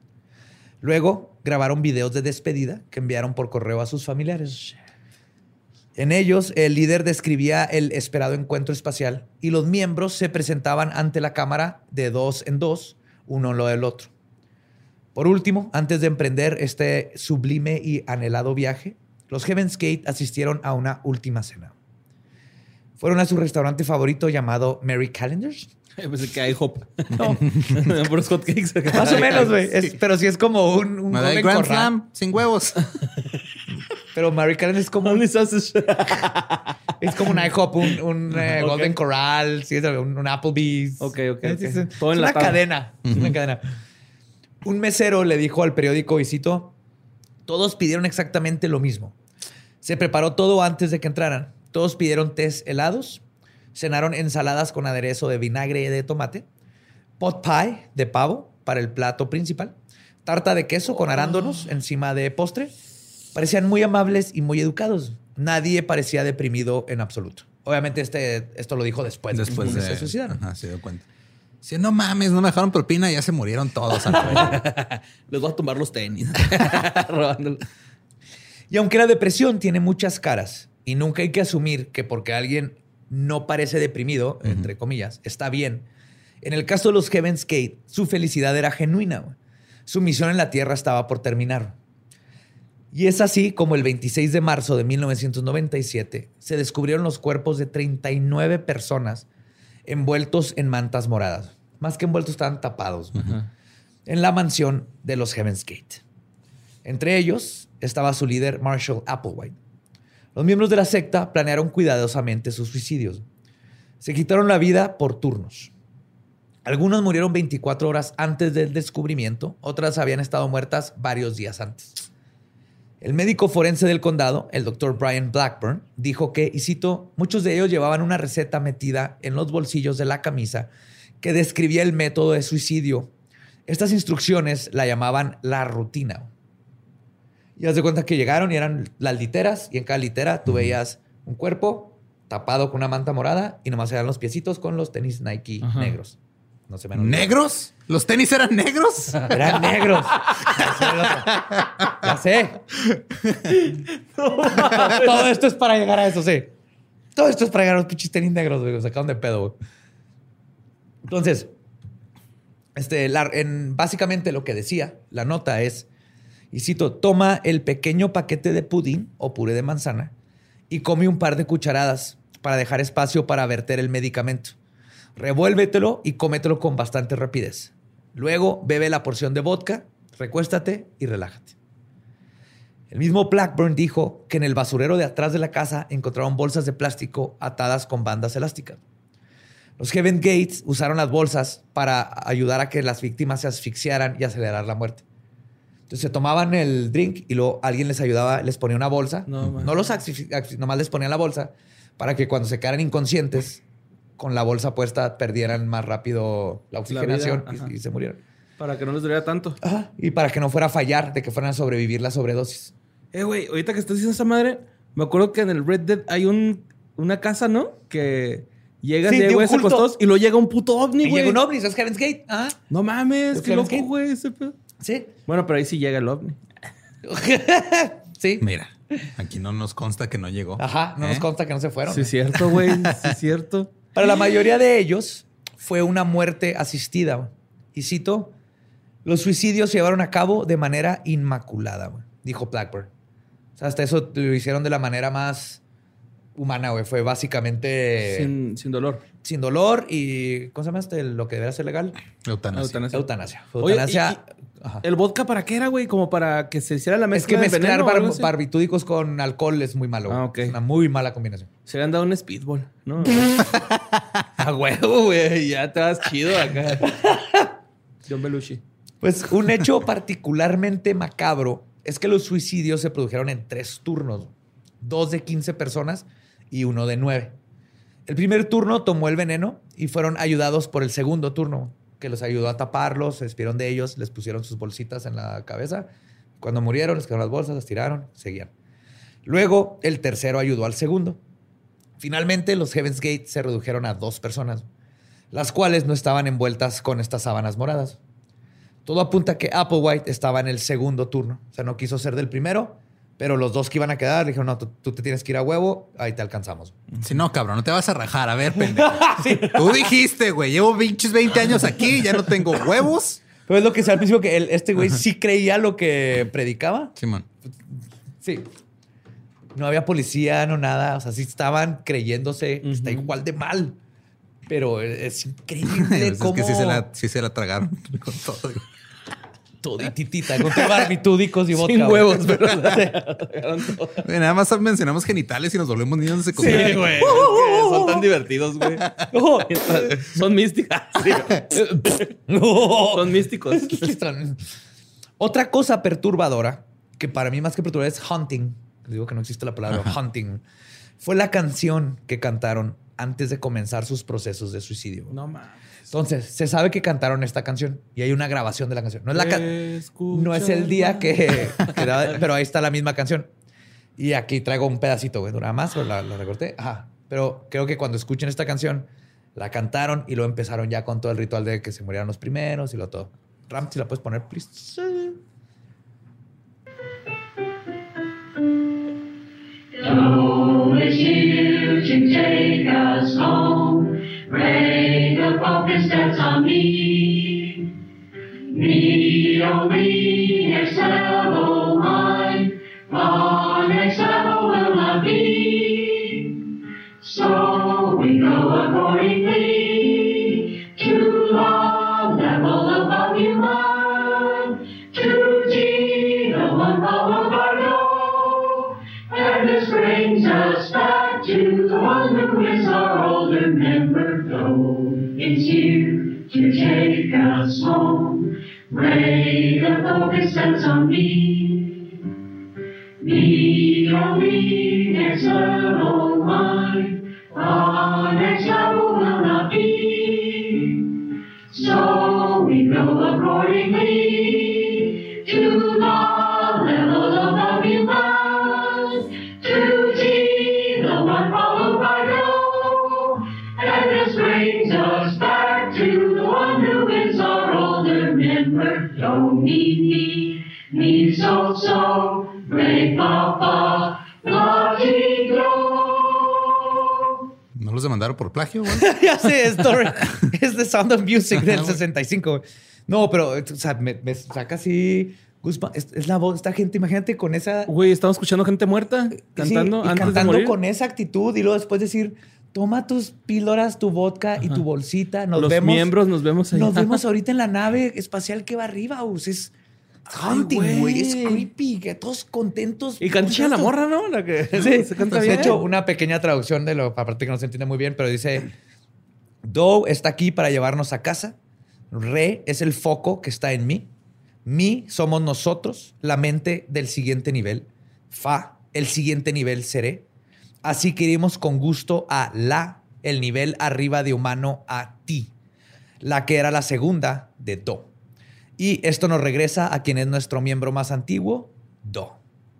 Luego grabaron videos de despedida que enviaron por correo a sus familiares. En ellos, el líder describía el esperado encuentro espacial y los miembros se presentaban ante la cámara de dos en dos, uno lo del otro. Por último, antes de emprender este sublime y anhelado viaje, los Heaven's Gate asistieron a una última cena. Fueron a su restaurante favorito llamado Mary Callender's. Pensé que hay hop. No, Por los hotcakes. más o menos, güey. Pero sí es como un, un Grand Corral. Slam sin huevos. Pero Mary Callender's es como sausage. Es como un IHOP, un, un eh. Golden Corral, sí, es un, un Applebee's. Ok, ok, Es, una cadena. es una cadena. Un mesero le dijo al periódico, y cito, todos pidieron exactamente lo mismo. Se preparó todo antes de que entraran. Todos pidieron tés helados, cenaron ensaladas con aderezo de vinagre y de tomate, pot pie de pavo para el plato principal, tarta de queso con arándanos encima de postre. Parecían muy amables y muy educados. Nadie parecía deprimido en absoluto. Obviamente este, esto lo dijo después, Después que de... se suicidaron. Ajá, se dio cuenta. Si no mames, no me dejaron propina y ya se murieron todos. Les voy a tomar los tenis. Robándolo. Y aunque la depresión tiene muchas caras y nunca hay que asumir que porque alguien no parece deprimido, entre comillas, está bien. En el caso de los Heaven's Gate, su felicidad era genuina. Su misión en la Tierra estaba por terminar. Y es así como el 26 de marzo de 1997 se descubrieron los cuerpos de 39 personas envueltos en mantas moradas. Más que envueltos, estaban tapados. En la mansión de los Heaven's Gate. Entre ellos estaba su líder Marshall Applewhite. Los miembros de la secta planearon cuidadosamente sus suicidios. Se quitaron la vida por turnos. Algunos murieron 24 horas antes del descubrimiento, otras habían estado muertas varios días antes. El médico forense del condado, el doctor Brian Blackburn, dijo que, y cito, muchos de ellos llevaban una receta metida en los bolsillos de la camisa que describía el método de suicidio. Estas instrucciones la llamaban la rutina. Y haz de cuenta que llegaron y eran las literas, y en cada litera tú veías un cuerpo tapado con una manta morada y nomás eran los piecitos con los tenis Nike negros. No se me ¿Negros? ¿Los tenis eran negros? Eran negros. Ya sé. Todo esto es para llegar a eso, sí. Todo esto es para llegar a los pinches tenis negros, güey. Sacaron de pedo, güey. Entonces, este, en, básicamente lo que decía la nota es, y cito, toma el pequeño paquete de pudín o puré de manzana y come un par de cucharadas para dejar espacio para verter el medicamento. Revuélvetelo y cómetelo con bastante rapidez. Luego bebe la porción de vodka, recuéstate y relájate. El mismo Blackburn dijo que en el basurero de atrás de la casa encontraron bolsas de plástico atadas con bandas elásticas. Los Heaven Gates usaron las bolsas para ayudar a que las víctimas se asfixiaran y acelerar la muerte. Entonces se tomaban el drink y luego alguien les ayudaba, les ponía una bolsa. No, no los nomás les ponía la bolsa para que cuando se quedaran inconscientes con la bolsa puesta perdieran más rápido la oxigenación y, se murieran. Para que no les doliera tanto. Y para que no fuera a fallar, de que fueran a sobrevivir la sobredosis. Eh, güey, ahorita que estás diciendo esa madre, me acuerdo que en el Red Dead hay un, una casa, ¿no? Que llegas sí, y güey y luego llega un puto ovni, güey. llega un ovni, es Heaven's Gate. Ah. No mames, qué loco, güey, ese Sí. Bueno, pero ahí sí llega el ovni. sí. Mira. Aquí no nos consta que no llegó. Ajá, no nos ¿Eh? consta que no se fueron. Sí, es cierto, güey. sí, es cierto. Para la mayoría de ellos fue una muerte asistida. Y cito, los suicidios se llevaron a cabo de manera inmaculada, dijo Blackburn. O sea, hasta eso lo hicieron de la manera más humana, güey. Fue básicamente... Sin, dolor. Sin dolor y... ¿Cómo se llama este? Lo que debería ser legal. Eutanasia. Eutanasia. Eutanasia. ¿El vodka para qué era, güey? Como para que se hiciera la mezcla Es que mezclar barbitúdicos con alcohol es muy malo. Ah, ok. Es una muy mala combinación. Se le han dado un speedball, ¿no? A huevo, güey. Ya te vas chido acá. John Belushi. Pues un hecho particularmente macabro es que los suicidios se produjeron en tres turnos. Dos de 15 personas y uno de nueve. El primer turno tomó el veneno y fueron ayudados por el segundo turno que los ayudó a taparlos, se despidieron de ellos, les pusieron sus bolsitas en la cabeza. Cuando murieron, les quedaron las bolsas, las tiraron, seguían. Luego, el tercero ayudó al segundo. Finalmente, los Heaven's Gate se redujeron a dos personas, las cuales no estaban envueltas con estas sábanas moradas. Todo apunta a que Applewhite estaba en el segundo turno, o sea, no quiso ser del primero pero los dos que iban a quedar dijeron, no, tú, te tienes que ir a huevo, ahí te alcanzamos. Si no, cabrón, no te vas a rajar. A ver, pendejo. Tú dijiste, güey, llevo 20 años aquí, ya no tengo huevos. Pero es lo que se al principio que este güey sí creía lo que predicaba. Simón. Sí. No había policía, no nada. O sea, sí estaban creyéndose está igual de mal. Pero es increíble cómo... Es que sí se la, sí se la tragaron con todo todititita con barbitúdicos y vodka. Sin huevos, pero Nada más mencionamos genitales y nos volvemos niños de secundaria. Sí, güey. son tan divertidos, güey. son místicas. Son místicos. Otra cosa perturbadora, que para mí más que perturbadora es hunting. Digo que no existe la palabra hunting. Fue la canción que cantaron antes de comenzar sus procesos de suicidio. No mames. Entonces, se sabe que cantaron esta canción y hay una grabación de la canción. No es, la no es el día que, pero ahí está la misma canción. Y aquí traigo un pedacito, güey. Dura más, pero la, recorté. Ajá. Pero creo que cuando escuchen esta canción, la cantaron y luego empezaron ya con todo el ritual de que se murieran los primeros y lo todo. Ram, si la puedes poner, please. Rain the focus steps on me. Me, me, excel, oh mine. not be. So we go accordingly to love the level above human, to G, the one followed by no. And this brings us back to the one who is our older though it's here to take us home. Ray, the focus sets on me. Me, oh me, next level mine. Our next level will not be. So we go accordingly los demandaron por plagio, güey? ya sé, es, es The Sound of Music del 65. güey. No, pero o sea, me, me saca así. Es, es la voz, esta gente, imagínate con esa. Güey, estamos escuchando gente muerta cantando sí, y antes cantando de morir. con esa actitud y luego después decir, toma tus píldoras, tu vodka y tu bolsita. Nos Los vemos. miembros nos vemos ahí. Nos vemos ahorita en la nave espacial que va arriba, us. Es hunting, güey. Es creepy. Que todos contentos. Y canta la morra, ¿no? La que Sí, se canta de bien. hecho, una pequeña traducción de lo, aparte que no se entiende muy bien, pero dice: Do está aquí para llevarnos a casa. Re es el foco que está en mí. Mi somos nosotros, la mente del siguiente nivel. Fa, el siguiente nivel seré. Así que iremos con gusto a la, el nivel arriba de humano, a ti. La que era la segunda de Do. Y esto nos regresa a quien es nuestro miembro más antiguo, Do.